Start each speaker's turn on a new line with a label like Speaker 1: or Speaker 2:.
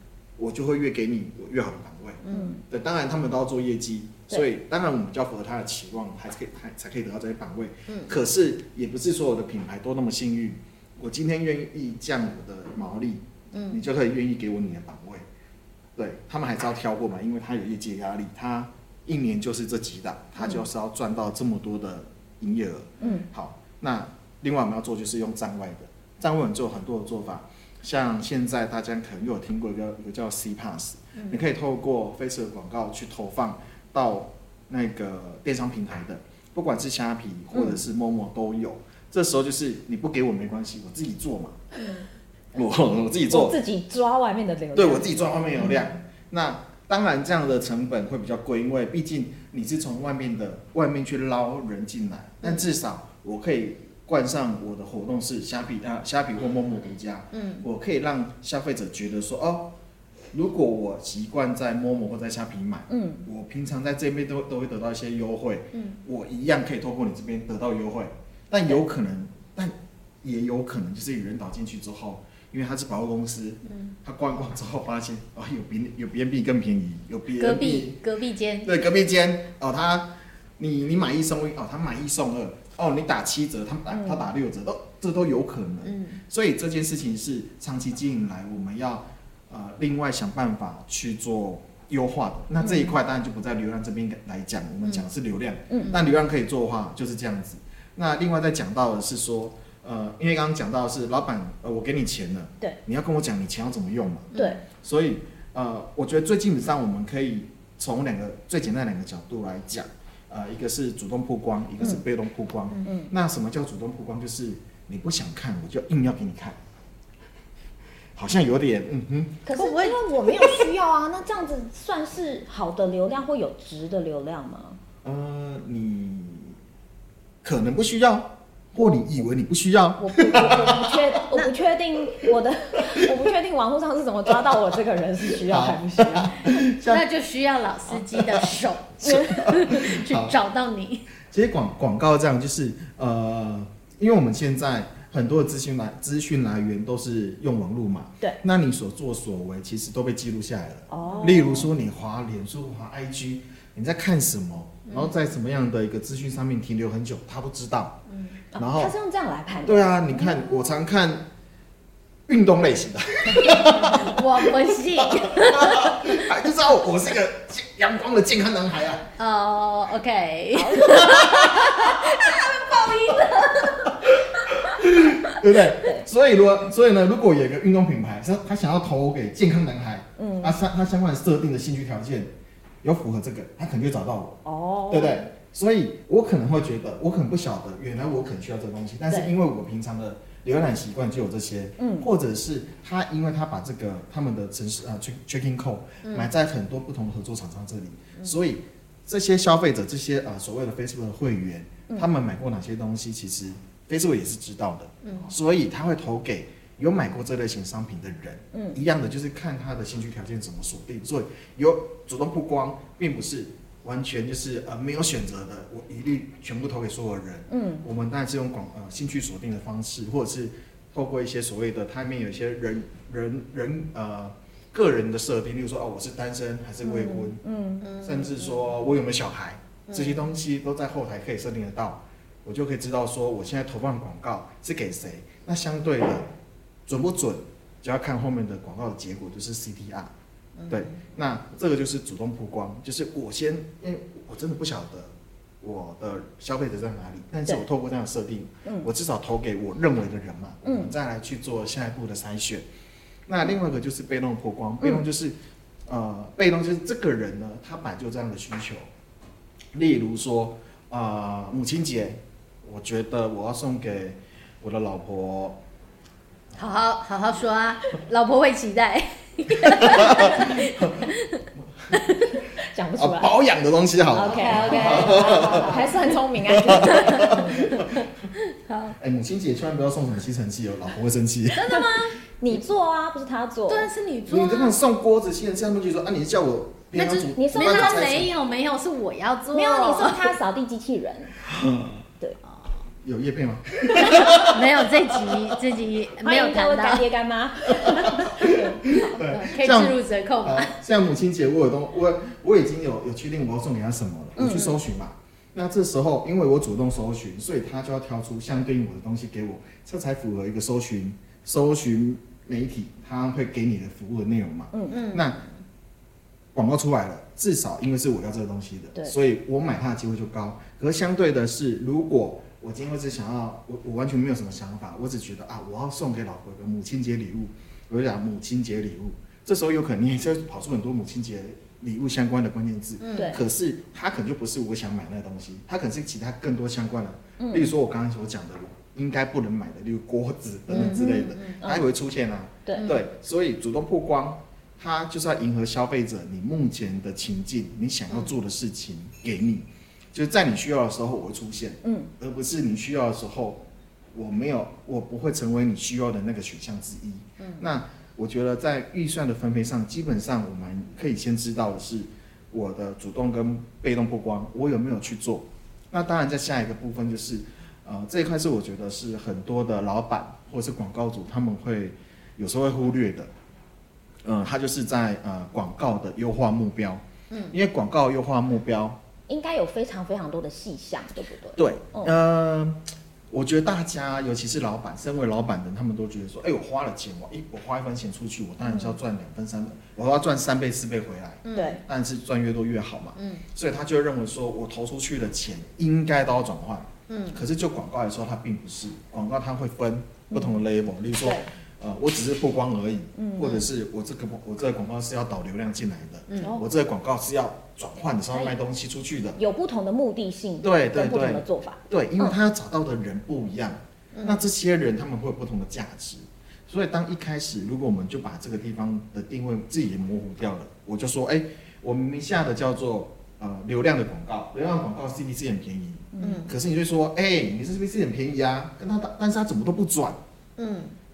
Speaker 1: 我就会越给你我越好的岗位。嗯，对，当然他们都要做业绩，所以当然我们比较符合他的期望，还是可以还才可以得到这些岗位。嗯，可是也不是所有的品牌都那么幸运。我今天愿意降我的毛利，嗯，你就可以愿意给我你的岗位。对，他们还是要挑过嘛，因为他有业绩压力，他一年就是这几档，他就是要赚到这么多的营业额。嗯，好，那另外我们要做就是用站外的。站外做很多的做法，像现在大家可能有听过一个一个叫 C Pass，嗯，你可以透过 Facebook 广告去投放到那个电商平台的，不管是虾皮或者是 Momo 都有。嗯，这时候就是你不给我没关系，我自己做嘛，嗯，我我自己做，
Speaker 2: 我自己抓外面的流量，
Speaker 1: 对我自己抓外面流量。嗯，那当然这样的成本会比较贵，因为毕竟你是从外面的外面去捞人进来，但至少我可以。冠上我的活动是虾皮啊，虾皮或 Momo 独家，嗯，我可以让消费者觉得说，哦，如果我习惯在 Momo 或在虾皮买，嗯，我平常在这边都都会得到一些优惠，嗯，我一样可以透过你这边得到优惠，但有可能，但也有可能就是有人导进去之后，因为他是百货公司，嗯，他逛逛之后发现，哦，有比有别人比更便宜，有别人
Speaker 3: 隔壁隔壁间，
Speaker 1: 对，隔壁间，哦，他你你买一送一，哦，他买一送二。哦，你打七折，他打他打六折，都这都有可能。嗯，所以这件事情是长期经营来，我们要呃另外想办法去做优化的。那这一块当然就不在流量这边来讲，我们讲的是流量。嗯，那流量可以做的话就是这样子。那另外再讲到的是说，呃，因为刚刚讲到的是老板，呃，我给你钱了，对，你要跟我讲你钱要怎么用嘛。对，所以呃，我觉得最基本上我们可以从两个最简单两个角度来讲。呃，一个是主动曝光，一个是被动曝光。嗯嗯。那什么叫主动曝光？就是你不想看，我就硬要给你看。好像有点，嗯哼。
Speaker 2: 可是因为我没有需要啊，那这样子算是好的流量，或有值的流量吗？
Speaker 1: 呃，你可能不需要。或你以为你不需要？
Speaker 2: 我不，我不确，我不确定我的，我不确定网络上是怎么抓到我这个人是需要还不需要？
Speaker 3: 那就需要老司机的手 去找到你。
Speaker 1: 其实广广告这样就是呃，因为我们现在很多的资讯来资讯来源都是用网络嘛，对，那你所作所为其实都被记录下来了。哦，例如说你滑脸书、滑 IG，你在看什么，然后在什么样的一个资讯上面停留很久，他不知道。嗯。
Speaker 2: 然后他是用这样来判断。
Speaker 1: 对啊，你看我常看运动类型的，
Speaker 3: 我不信，
Speaker 1: 还 就知道我是一个阳光的健康男孩啊。
Speaker 3: 哦，OK，他
Speaker 2: 们报应了，
Speaker 1: 对不对？所以如果，所以呢，如果有一个运动品牌，他他想要投给健康男孩，嗯，啊，相他相关设定的兴趣条件有符合这个，他肯定会找到我，哦，对不对？所以我可能会觉得，我可能不晓得，原来我可能需要这个东西，但是因为我平常的浏览习惯就有这些，嗯，或者是他因为他把这个他们的城市啊 checking code 买在很多不同的合作厂商这里，嗯、所以这些消费者这些啊所谓的 Facebook 的会员，嗯、他们买过哪些东西，其实 Facebook 也是知道的，嗯，所以他会投给有买过这类型商品的人，嗯，一样的就是看他的兴趣条件怎么锁定，所以有主动曝光，并不是。完全就是呃没有选择的，我一律全部投给所有人。嗯，我们当然是用广呃兴趣锁定的方式，或者是透过一些所谓的它里面有一些人人人呃个人的设定，例如说哦我是单身还是未婚，嗯嗯，甚至说我有没有小孩，嗯、这些东西都在后台可以设定得到，我就可以知道说我现在投放广告是给谁，那相对的准不准，就要看后面的广告的结果，就是 CTR。对，那这个就是主动曝光，就是我先，因为我真的不晓得我的消费者在哪里，但是我透过这样的设定，我至少投给我认为的人嘛，嗯，再来去做下一步的筛选。那另外一个就是被动曝光，被动就是，呃，被动就是这个人呢，他本来就这样的需求，例如说，啊、呃，母亲节，我觉得我要送给我的老婆，
Speaker 3: 好好好好说啊，老婆会期待。
Speaker 2: 讲不出来，
Speaker 1: 啊、保养的东西好。
Speaker 2: OK OK，还算聪明啊。好，
Speaker 1: 哎、欸，母亲节千万不要送什么吸尘器哦，老婆会生气。
Speaker 3: 真的吗？
Speaker 2: 你做啊，不是他做。
Speaker 3: 对，是你做、啊。
Speaker 1: 你这样送锅子、吸尘器，他们就说啊，你是叫我那就。
Speaker 2: 你送
Speaker 3: 他没有没有，是我要做。
Speaker 2: 没有，你送他扫地机器人。
Speaker 1: 嗯，对。有叶配吗？
Speaker 3: 没有，这集这集没有谈到
Speaker 2: 干爹干妈。
Speaker 3: 可以置入折扣吗？
Speaker 1: 呃、像母亲节，我有东，我我已经有有确定我要送给他什么了，我去搜寻嘛。嗯、那这时候，因为我主动搜寻，所以他就要挑出相对应我的东西给我，这才符合一个搜寻搜寻媒体他会给你的服务的内容嘛。嗯嗯。那广告出来了，至少因为是我要这个东西的，对，所以我买它的机会就高。可是相对的是，如果我今天只想要，我我完全没有什么想法，我只觉得啊，我要送给老婆一个母亲节礼物。我就讲母亲节礼物，这时候有可能你就跑出很多母亲节礼物相关的关键字，嗯，对。可是它可能就不是我想买那个东西，它可能是其他更多相关的，嗯，例如说我刚刚所讲的，应该不能买的，例如锅子等等之类的，它也会出现啊，对。对。所以主动曝光，它就是要迎合消费者你目前的情境，你想要做的事情给你，就是在你需要的时候我会出现，嗯，而不是你需要的时候。我没有，我不会成为你需要的那个选项之一。嗯，那我觉得在预算的分配上，基本上我们可以先知道的是我的主动跟被动曝光，我有没有去做。那当然，在下一个部分就是，呃，这一块是我觉得是很多的老板或者是广告主他们会有时候会忽略的。嗯、呃，他就是在呃广告的优化目标。嗯，因为广告优化目标
Speaker 2: 应该有非常非常多的细项，对不对？
Speaker 1: 对，嗯。呃我觉得大家，尤其是老板，身为老板的，他们都觉得说：“哎，我花了钱，我一我花一分钱出去，我当然是要赚两分三分，我要赚三倍四倍回来。”对，当然是赚越多越好嘛。嗯，所以他就认为说，我投出去的钱应该都要转换。嗯，可是就广告来说，它并不是广告，它会分不同的 level，例如说。呃，我只是曝光而已，嗯，或者是我这个我这个广告是要导流量进来的，嗯，我这个广告是要转换的时候卖东西出去的，
Speaker 2: 有不同的目的性，
Speaker 1: 对对对，
Speaker 2: 不同的做法，
Speaker 1: 对，因为他要找到的人不一样，嗯，那这些人他们会有不同的价值，所以当一开始如果我们就把这个地方的定位自己也模糊掉了，我就说，哎，我们名下的叫做呃流量的广告，流量广告 CPC 很便宜，嗯，可是你就说，哎，你这 CPC 很便宜啊，跟他打，但是他怎么都不转，嗯。